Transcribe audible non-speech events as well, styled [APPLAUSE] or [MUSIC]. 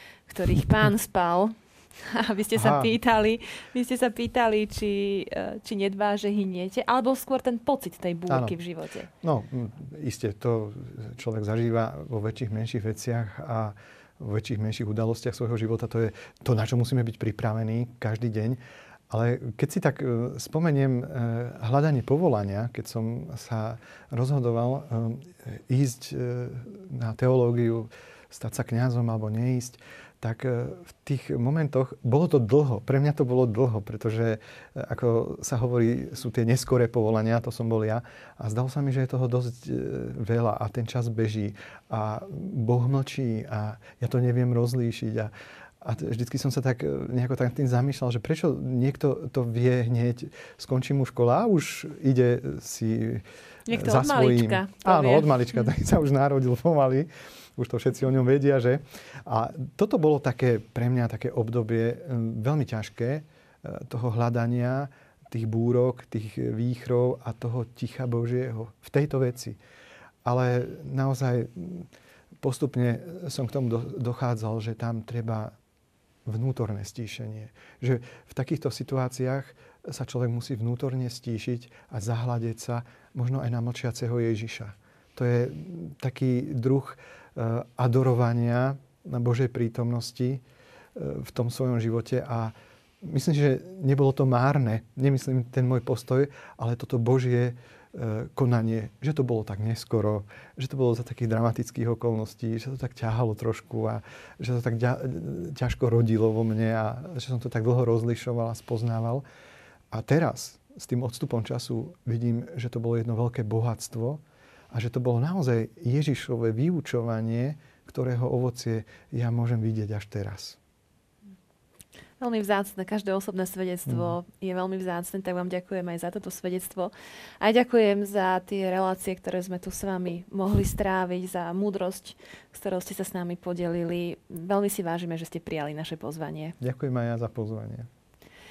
ktorých pán spal [LAUGHS] a vy ste Aha. sa pýtali, vy ste sa pýtali, či, e, či nedbá, že hyniete, alebo skôr ten pocit tej búrky ano. v živote. No, iste, to človek zažíva vo väčších, menších veciach a väčších, menších udalostiach svojho života. To je to, na čo musíme byť pripravení každý deň. Ale keď si tak e, spomeniem e, hľadanie povolania, keď som sa rozhodoval e, ísť na teológiu, stať sa kňazom alebo neísť, tak e, v tých momentoch, bolo to dlho, pre mňa to bolo dlho, pretože, e, ako sa hovorí, sú tie neskoré povolania, to som bol ja, a zdalo sa mi, že je toho dosť e, veľa a ten čas beží a Boh mlčí a ja to neviem rozlíšiť a, a vždycky som sa tak nejako tak tým zamýšľal, že prečo niekto to vie hneď, skončí mu škola a už ide si Niekto za od svojím... malička. Áno, od malička, tak sa už narodil pomaly už to všetci o ňom vedia, že? A toto bolo také pre mňa také obdobie veľmi ťažké e, toho hľadania tých búrok, tých výchrov a toho ticha Božieho v tejto veci. Ale naozaj postupne som k tomu dochádzal, že tam treba vnútorné stíšenie. Že v takýchto situáciách sa človek musí vnútorne stíšiť a zahľadeť sa možno aj na mlčiaceho Ježiša. To je taký druh Eh, adorovania na Božej prítomnosti eh, v tom svojom živote a myslím, že nebolo to márne, nemyslím ten môj postoj, ale toto Božie konanie, že to bolo tak neskoro, že to bolo za takých dramatických okolností, že to tak ťahalo trošku a že to tak ťažko rodilo vo mne a že som to tak dlho rozlišoval a spoznával. A teraz s tým odstupom času vidím, že to bolo jedno veľké bohatstvo a že to bolo naozaj Ježišové vyučovanie, ktorého ovocie ja môžem vidieť až teraz. Veľmi vzácne, každé osobné svedectvo mm. je veľmi vzácne, tak vám ďakujem aj za toto svedectvo. A ďakujem za tie relácie, ktoré sme tu s vami mohli stráviť, za múdrosť, s ktorou ste sa s nami podelili. Veľmi si vážime, že ste prijali naše pozvanie. Ďakujem aj ja za pozvanie.